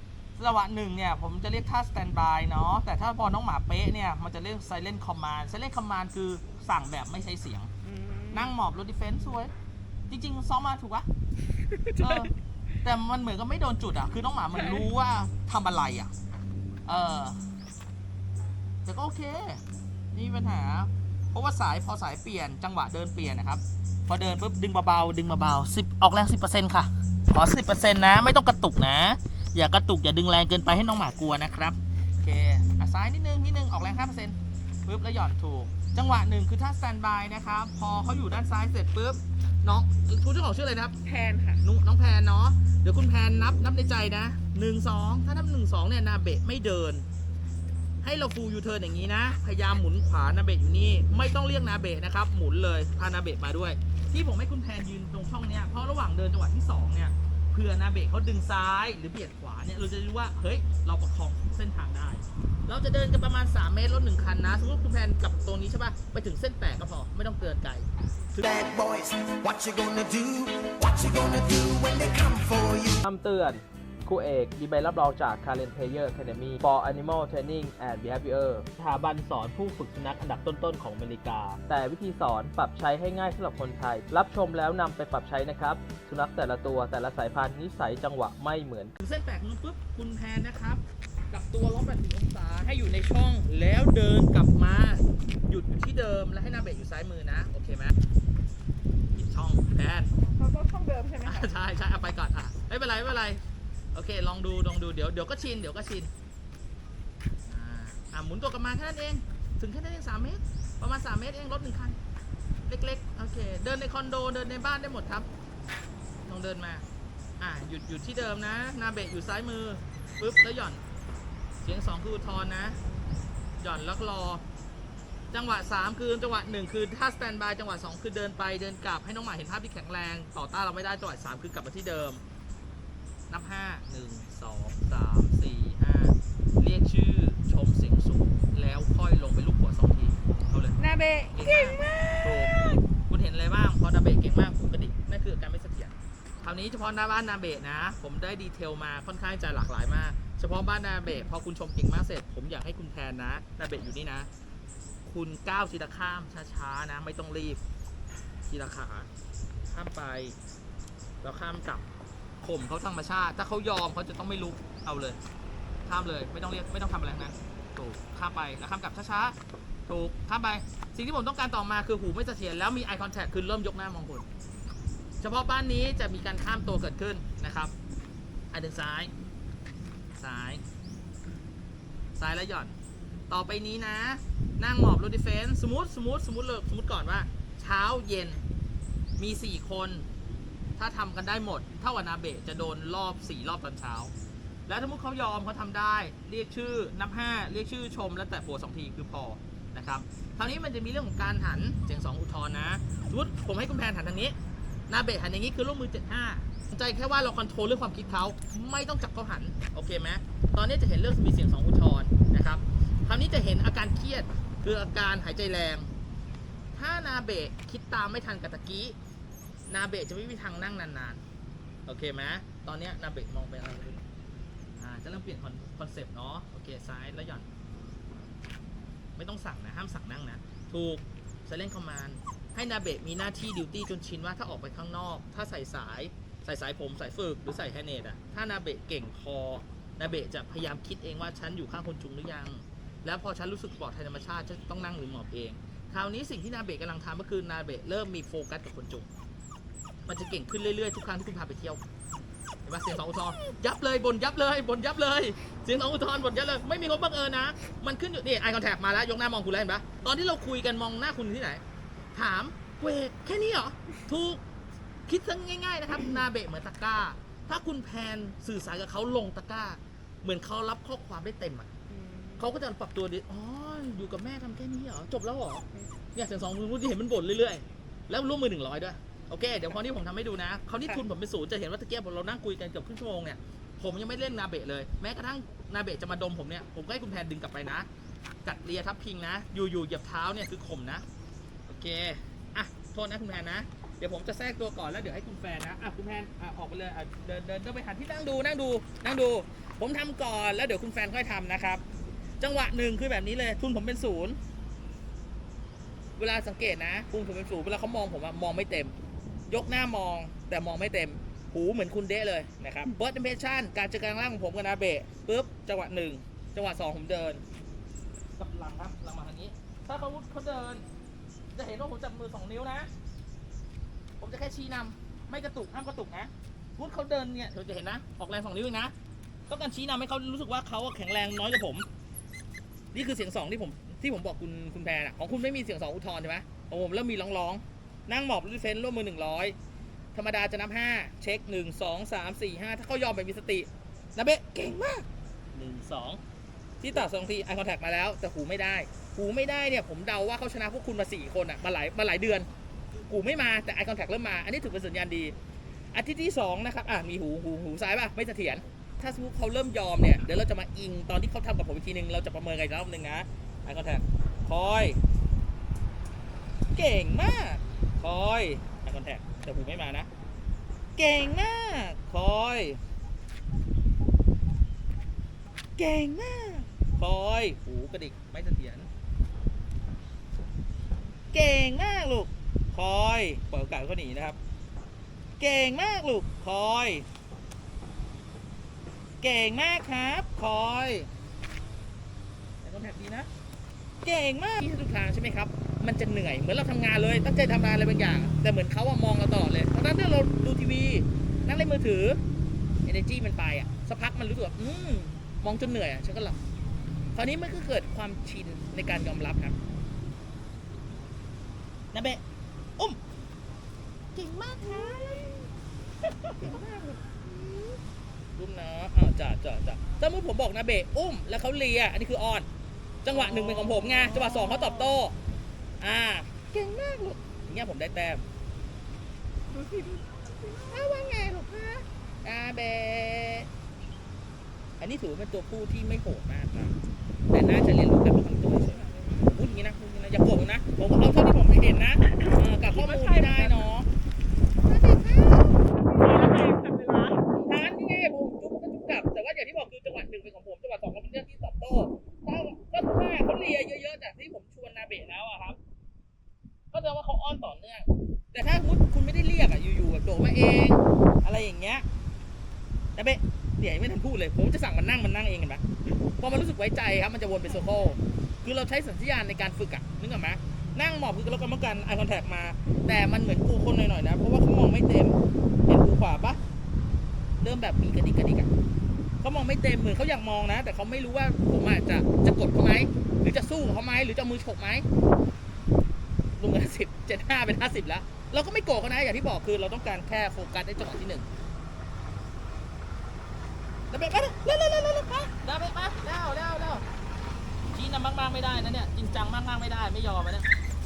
จังหวะหนึ่งเนี่ยผมจะเรียกท่า stand by เนาะแต่ถ้าพอน้องหมาเป๊ะเนี่ยมันจะเรียก silent command silent command คือสั่งแบบไม่ใช้เสียงอืมนั่งหมอบรถดิเฟนซ์สวย จริงๆซ้อมมาถูกปะเออแต่มันเหมือนกับไม่โดนจุดอะ คือน้องหมามันรู้ว่าทำอะไรอะ เออแต่ก็โอเคไม่มีปัญหา เพราะว่าสายพอสายเปลี่ยนจังหวะเดินเปลี่ยนนะครับ พอเดินปุ๊บดึงเบาๆดึงเบาๆสิบออกแรงสิบเปอร์เซ็นต์ค่ะ ขอสิบเปอร์เซ็นต์นะ ไม่ต้องกระตุกนะ อย่ากระตุกอย่าดึงแรงเกินไปให้น้องหมากลัวนะครับโอเคอะซ้ายนิดนึงนิดนึงออกแรงห้าเปอร์เซ็นต์ปุ๊บแล้วหย่อนถูก จังหวะหนึ่งคือถ้าสแตนบายนะครับพอเขาอยู่ด้านซ้ายเสร็จปุ๊บน้องผู้เจ้าของชื่ออะไรนะครับแทนค่ะนุน้องแพนเนาะเดี๋ยวคุณแพนนับนับในใจนะหนึ่งสองถ้านับหนึ่งสองเนี่ยนาเบะไม่เดิน ให้เราฟูยูเทิร์นอย่างนี้นะ พยายามหมุนขวานาเบะอยู่นี่ ไม่ต้องเรียกนาเบะนะครับ หมุนเลยพานาเบะมาด้วย ที่ผมให้คุณแพนยืนตรงช่องเนี้ยเพราะระหว่างเดินจังหวะที่สองเนี่ยเผื่อนาเบะเขาดึงซ้ายหรือเบียดขวาเนี่ยเราจะรู้ว่าเฮ้ยเราประคองเส้นทางได้ เราจะเดินกันประมาณ 3 เมตรรถหนึ่งคันนะสมมติคุณแพนกลับตรงนี้ใช่ป่ะไปถึงเส้นแตกก็พอไม่ต้องเกินไกล Bad boys, what you gonna do? What you gonna do when they come for you? คำเตือน ครูเอก มีใบรับรองจาก Karen Player Academy for Animal Training and Behavior สถาบันสอนผู้ฝึกสุนัขอันดับต้นๆของอเมริกา แต่วิธีสอนปรับใช้ให้ง่ายสำหรับคนไทย รับชมแล้วนำไปปรับใช้นะครับ สุนัขแต่ละตัวแต่ละสายพันธุ์นิสัยจังหวะไม่เหมือนถึงเส้นแตกนู้นปุ๊บคุณแพนนะครับกลับตัวล้อ80องศาให้อยู่ในช่องแล้วเดินกลับมาหยุดอยู่ที่เดิมแล้วให้หนาเบรกอยู่ซ้ายมือนะโอเคไหมปิดช่องแพนเราก็ช่องเดิมใช่ไหมอะคะใช่ใช่เอาไปก่อนอะไม่เป็นไรไม่เป็นไร โอเค ลองดู ลองดู เดี๋ยว เดี๋ยวก็ชิน เดี๋ยวก็ชิน อ่าอะหมุนตัวกลับมาแค่นั้นเอง ถึงแค่นั้นเองสามเมตร ประมาณสามเมตรเอง รถหนึ่งคัน เล็กๆ โอเค เดินในคอนโด เดินในบ้านได้หมดครับ ลองเดินมา อะหยุด หยุดที่เดิมนะ นาเบรกอยู่ซ้ายมือปุ๊บ แล้วหย่อน เสียงสองคืออุทธรณ์นะ หย่อนแล้วก็รอ จังหวะ3คือ จังหวะ1คือถ้าสแตนบาย จังหวะ2คือเดินไป เดินกลับ ให้น้องหมาเห็นภาพที่แข็งแรง ต่อต้านเราไม่ได้ จังหวะ3คือกลับมาที่เดิม นับ5 1 2 3 4 5เรียกชื่อชมเสียงสูง แล้วค่อยลงไปลูกหัวสองทีเขาเลยนาเบะเก่งมากถูกคุณเห็นอะไรบ้างพอนาเบะเก่งมากคุณกระดิกนั่นคือการไม่เสถียรคราวนี้เฉพาะหน้าบ้านนาเบะนะ ผมได้ดีเทลมาค่อนข้างจะหลากหลายมาก เฉพาะบ้านนาเบะพอคุณชมเก่งมากเสร็จ ผมอยากให้คุณแทนนะนาเบะอยู่นี่นะ คุณก้าวทีละข้ามช้าๆนะ ไม่ต้องรีบทีละขาข้ามไปแล้วข้ามกลับ ข่มเขาธรรมชาติ ถ้าเขายอมเขาจะต้องไม่ลุกเอาเลย ข้ามเลยไม่ต้องเรียกไม่ต้องทำอะไรทั้งนั้นถูกข้ามไปแล้วข้ามกลับช้าๆถูกข้ามไปสิ่งที่ผมต้องการต่อมาคือหูไม่เสถียรแล้วมี eye contact คือเริ่มยกหน้ามองคุณเฉพาะบ้านนี้จะมีการข้ามตัวเกิดขึ้นนะครับอันดึงซ้าย ซ้าย ซ้ายแล้วหย่อน ต่อไปนี้นะ นั่งหมอบรถดิเฟนส์สมมติสมมติสมมติเลยสมมติก่อนว่า เช้าเย็นมี 4 คน ถ้าทำกันได้หมดเท่ากับนาเบะจะโดนรอบ4รอบตอนเช้า แล้วถ้ามุติเขายอมเขาทำได้เรียกชื่อนับ5เรียกชื่อชม แล้วแต่หัวสองทีคือพอนะครับคราวนี้มันจะมีเรื่องของการหันเสียงสองอุทธรณ์นะสมมติผมให้คุณแพนหันทางนี้นาเบะหันอย่างนี้คือร่วมมือ 75สนใจแค่ว่าเราคอนโทรลเรื่องความคิดเขาไม่ต้องจับเขาหัน โอเคไหมตอนนี้จะเห็นเรื่องมีเสียงสองอุทธรณ์นะครับคราวนี้จะเห็นอาการเครียดคืออาการหายใจแรง ถ้านาเบะคิดตามไม่ทันกับตะกี้ นาเบะจะไม่มีทางนั่งนานๆ โอเคไหมตอนนี้นาเบะมองไปอะไรอ่าจะเริ่มเปลี่ยนคอนเซปต์เนาะโอเคซ้ายแล้วหย่อน ไม่ต้องสั่งนะ ห้ามสั่งนั่งนะ ถูกใช้เล่นคอมมานด์ให้นาเบะมีหน้าที่ดิวตี้จนชินว่าถ้าออกไปข้างนอก ถ้าใส่สายใส่สายผมสายฝึกหรือใส่แฮนเนตอะถ้านาเบะเก่งพอนาเบะจะพยายามคิดเองว่าฉันอยู่ข้างคนจุงหรือยัง แล้วพอฉันรู้สึกปลอดภัยธรรมชาติฉันต้องนั่งหรือหมอบเอง คราวนี้สิ่งที่นาเบะกำลังทำก็คือนาเบะเริ่มมีโฟกัสกับคนจุง มันจะเก่งขึ้นเรื่อยๆทุกครั้งที่คุณพาไปเที่ยวเห็นปะเสียงสองอุทธร์ยับเลยบนยับเลยบนยับเลย เสียงสองอุทธร์บนยับเลยไม่มีคนบังเอิญนะ มันขึ้นอยู่นี่ไอคอนแทคมาแล้วยกหน้ามองคุณแล้วเห็นปะตอนที่เราคุยกันมองหน้าคุณที่ไหน ถามเวทแค่นี้เหรอถูกคิดซะง่ายๆนะครับนาเบะเหมือนตะก้า ถ้าคุณแพนสื่อสารกับเขาลงตะก้า เหมือนเขารับข้อความได้เต็มอะเขาก็จะปรับตัวดีอ๋ออยู่กับแม่ทำแค่นี้เหรอจบแล้วเหรอเนี่ยเสียงสองมือที่เห็นมันบ่นเรื่อยๆ แล้วร่วมมือหนึ่งร้อยด้วย โอเค เดี๋ยวพอนี้ผมทำให้ดูนะคราวนี้ค่ะทุนผมเป็นศูนย์จะเห็นว่าตะเกียบเรานั่งคุยกันเกือบครึ่งชั่วโมงเนี่ย ผมยังไม่เล่นนาเบะเลย แม้กระทั่งนาเบะจะมาดมผมเนี่ย ผมก็ให้คุณแพนดึงกลับไปนะ กัดเลียทับพิงนะ อยู่ๆเหยียบเท้าเนี่ยคือข่มนะ โอเค อะ โทษนะคุณแพนนะ เดี๋ยวผมจะแทรกตัวก่อนแล้วเดี๋ยวให้คุณแฟนนะ อะคุณแฟนอะออกไปเลยอะเดินเดินเดินไปหาที่นั่งดูนั่งดูนั่งดู ผมทำก่อนแล้วเดี๋ยวคุณแฟนค่อยทำนะครับ จังหวะหนึ่งคือแบบนี้เลย ทุนผมเป็นศูนย์ เวลาสังเกตนะทุนผมเป็นศูนย์เวลาเขามองผมอะมองไม่เต็ม ยกหน้ามองแต่มองไม่เต็ม หูเหมือนคุณเดะเลยนะครับเบิร์ดอิมเพรสชั่นการเจอกลางล่างของผมกับนาเบะปุ๊บจังหวะหนึ่งจังหวะสองผมเดินกับหลังครับหลังมาทางนี้ ถ้าเขาเขาเดิน จะเห็นว่าผมจับมือสองนิ้วนะ ผมจะแค่ชี้นำไม่กระตุกห้ามกระตุกนะวุฒเขาเดินเนี่ยเราจะเห็นนะออกแรงสองนิ้วเองนะต้องการชี้นำให้เขารู้สึกว่าเขาแข็งแรงน้อยกว่าผม นี่คือเสียงสองที่ผมที่ผมบอกคุณคุณแพรน่ะของคุณไม่มีเสียงสองอุทธรณ์ใช่ไหมของผมเริ่มมีร้องๆ นั่งหมอบรีเฟนร่วมมือหนึ่งร้อยธรรมดาจะนับห้าเช็คหนึ่งสองสามสี่ห้าถ้าเขายอมไปมีสตินะเบ๊ะเก่งมากหนึ่งสองที่ตัดสองทีไอคอนแทคมาแล้ว แต่หูไม่ได้ หูไม่ได้เนี่ยผมเดาว่าเขาชนะพวกคุณมาสี่คนอะมาหลายมาหลายเดือนหูไม่มาแต่ไอคอนแทคเริ่มมา อันนี้ถือเป็นสัญญาณดีอาทิตย์ที่สองนะครับอะมีหูหูหูซ้ายป่ะไม่เสถียรถ้าสมมติเขาเริ่มยอมเนี่ยเดี๋ยวเราจะมาอิงตอนที่เขาทำกับผมอีกทีนึงเราจะประเมินกันอีกรอบนึงนะไอคอนแทคคอย เก่งมาก คอยไอคอนแทคแต่หูไม่มานะ เก่งมากคอย เก่งมากคอยหูกระดิกไม่เสถียรเก่งมากลูกคอยปล่อยโอกาสเขาหนีนะครับ เก่งมากลูกคอย เก่งมากครับคอยแต่ต้องแท็กดีนะ เก่งมากที่ทุกทางใช่ไหมครับ มันจะเหนื่อยเหมือนเราทำงานเลยตั้งใจทำงานอะไรบางอย่าง แต่เหมือนเขาอะมองเราตลอดเลยตอนนั้นที่เราดูทีวีนั่งเล่นมือถือ energy มันไปอะสักพักมันรู้สึกว่าอืมมองจนเหนื่อยอะฉันก็หลับคราวนี้มันก็เกิดความชินในการยอมรับครับนะเบะอุ้มเก่งมากนะเก่งมากเลยอุ้มนะอ้าวจ่าจ่าจ่าสมมติผมบอกนะเบะอุ้มแล้วเขาเลียอันนี้คือออน จังหวะหนึ่งเป็นของผมไงจังหวะสองเขาตอบโต้ อ่า เก่งมากลูกอย่างเงี้ยผมได้แต้มดูสิดูอ้าวว่าไงลูกคะอาเบะอันนี้ถือว่าเป็นตัวผู้ที่ไม่โหดมากนะแต่น่าจะเรียนรู้การป้องกันตัวเฉยๆพูดอย่างนี้นะพูดอย่างนี้นะอย่าโกรธผมนะผมเอาเท่าที่ผมเห็นนะเออกับข้อมูลที่ได้ นจะวนเป็นโซโล่คือเราใช้สัญชาตญาณในการฝึกอะนึกออกไหมนั่งหมอบคือเรากำลังกันไอคอนแทคมา แต่มันเหมือนกูคนหน่อยๆนะ เพราะว่าเขามองไม่เต็ม เห็นกูขวาปะเริ่มแบบมีกระดิกกระดิกอะเขามองไม่เต็มเหมือนเขาอยากมองนะ แต่เขาไม่รู้ว่าผมอาจจะจะกดเขาไหมหรือจะสู้เขาไหมหรือจะมือฉกไหมลงเงินสิบเจ็ดห้าเป็นห้าสิบแล้ว เราก็ไม่โกรธเขานะอย่างที่บอกคือเราต้องการแค่โฟกัสในจังหวะที่หนึ่งแล้วไปไปเร็วเร็วเร็วเร็วเร็วไปเร็วไปไปเร็วเร็ว นี้นะมากๆไม่ได้นะเนี่ยจริงจังมากๆไม่ได้ไม่ยอมนะเนี่ย